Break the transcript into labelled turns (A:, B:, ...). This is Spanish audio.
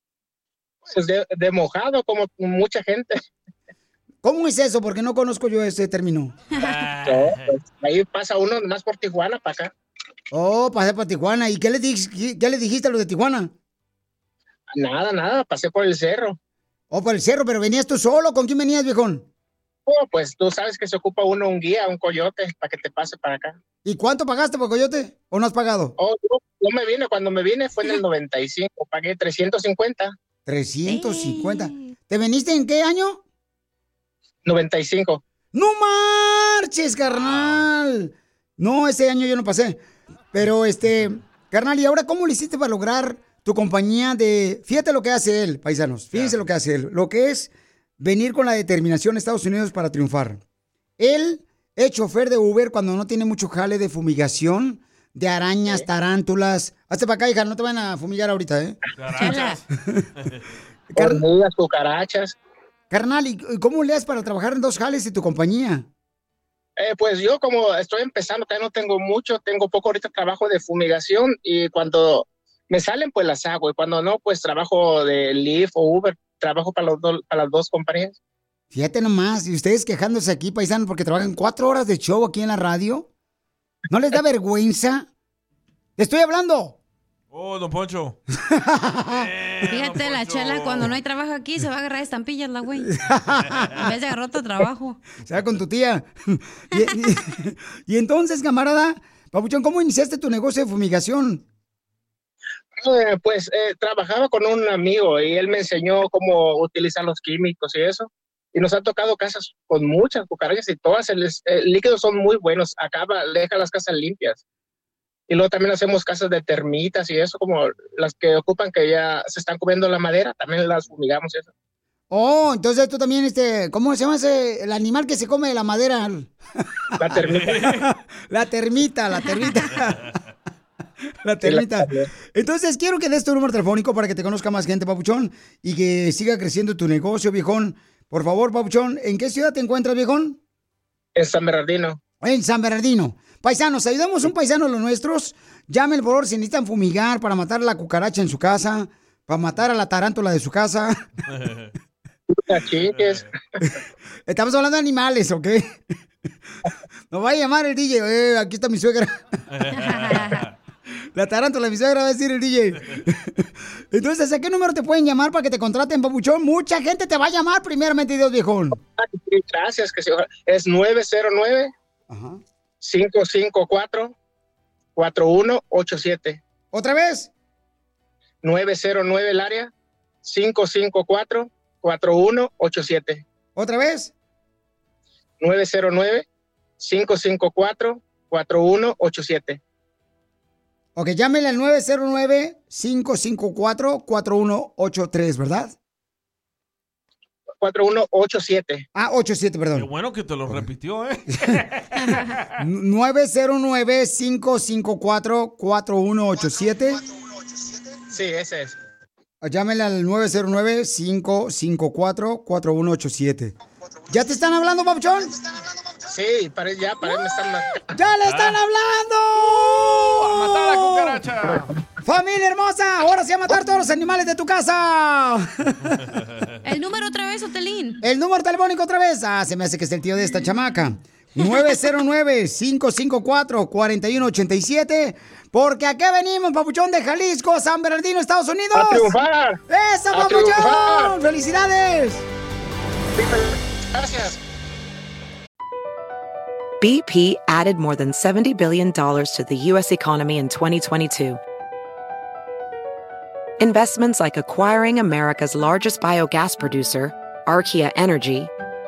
A: Pues de, de mojado, como mucha gente.
B: ¿Cómo es eso? Porque no conozco yo ese término.
A: No, pues, ahí pasa uno más por Tijuana para acá.
B: Oh, pasé por Tijuana. ¿Y qué le, qué le dijiste a los de Tijuana?
A: Nada, nada, pasé por el cerro.
B: Oh, por el cerro, pero venías tú solo. ¿Con quién venías, viejón?
A: Pues tú sabes que se ocupa uno un guía, un coyote, para que te pase para acá.
B: ¿Y cuánto pagaste por coyote? ¿O no has pagado?
A: Oh, yo, yo me vine, cuando me vine fue en el 95, pagué 350.
B: 350. ¿Te viniste en qué año?
A: 95.
B: ¡No marches, carnal! No, ese año yo no pasé. Pero, este, carnal, ¿y ahora cómo lo hiciste para lograr tu compañía de... Fíjate lo que hace él, paisanos. Fíjense lo que hace él. Lo que es venir con la determinación a Estados Unidos para triunfar. Él es chofer de Uber cuando no tiene mucho jale de fumigación, de arañas, tarántulas. Hazte para acá, hija, no te van a fumigar ahorita, ¿eh?
A: Hormigas, cucarachas.
B: Carnal, ¿y y cómo le das para trabajar en dos jales de tu compañía?
A: Eh, pues yo como estoy empezando, todavía no tengo mucho, tengo poco ahorita trabajo de fumigación y cuando me salen pues las hago y cuando no pues trabajo de Lyft o Uber, trabajo para, los dos- para las dos compañías.
B: Fíjate nomás, y ustedes quejándose aquí, paisanos, porque trabajan cuatro horas de show aquí en la radio. ¿No les da vergüenza? ¡Te estoy hablando!
C: Oh, don Poncho.
D: Fíjate, la chela cuando no hay trabajo aquí se va a agarrar estampillas la güey. En vez de agarrar otro trabajo.
B: Se va con tu tía. Y, y- y entonces, camarada, Papuchón, ¿cómo iniciaste tu negocio de fumigación?
A: Eh, pues eh, trabajaba con un amigo y él me enseñó cómo utilizar los químicos y eso. Y nos ha tocado casas con muchas cucarachas y todas, el, el líquidos son muy buenos, acaba, deja las casas limpias. Y luego también hacemos casas de termitas y eso, como las que ocupan que ya se están comiendo la madera, también las fumigamos y eso.
B: Oh, entonces tú también, este, ¿cómo se llama ese, el animal que se come la madera?
A: La termita.
B: la termita, la termita. La termita. Entonces, quiero que des tu número telefónico para que te conozca más gente, Papuchón, y que siga creciendo tu negocio, viejón. Por favor, Papuchón, ¿en qué ciudad te encuentras, viejón?
A: En San Bernardino.
B: En San Bernardino. Paisanos, ayudemos a un paisano de los nuestros. Llamen por favor si necesitan fumigar para matar a la cucaracha en su casa, para matar a la tarántula de su casa. Estamos hablando de animales, ¿ok? Nos va a llamar el DJ. Eh, aquí está mi suegra. La tarántula mi suegra va a decir el DJ. Entonces, ¿a qué número te pueden llamar para que te contraten, papuchón? Mucha gente te va a llamar, primeramente, Dios viejón.
A: Gracias, que sí. Es 909 554 4187.
B: ¿Otra vez?
A: 909 el área 554 4187.
B: ¿Otra vez?
A: 909 554 4187.
B: Ok, llámele al 909-554-4183, ¿verdad?
A: 4187.
B: Ah, 87,
C: Qué
B: perdón.
C: bueno que te lo repitió, ¿eh?
B: 909-554-4187.
A: Sí, ese es.
B: Llámele al 909-554-4187. ¿Ya te están hablando, papuchón?
A: Sí, para, ya, para me están
B: ¡Ya le están hablando!
C: ¡A matar a la cucaracha!
B: ¡Familia hermosa! Ahora sí a matar todos los animales de tu casa.
D: El número otra vez, Otelín.
B: El número telefónico otra vez. Ah, se me hace que es el tío de esta chamaca. 909-554-4187. Porque aquí venimos, papuchón de Jalisco, San Bernardino, Estados Unidos.
A: ¡A triunfar!
B: ¡Eso,
A: ¡A
B: papuchón!
A: triunfar!
B: ¡Felicidades!
A: Gracias.
E: BP added more than $70 billion to the U.S. economy in 2022. Investments like acquiring America's largest biogas producer, Archaea Energy,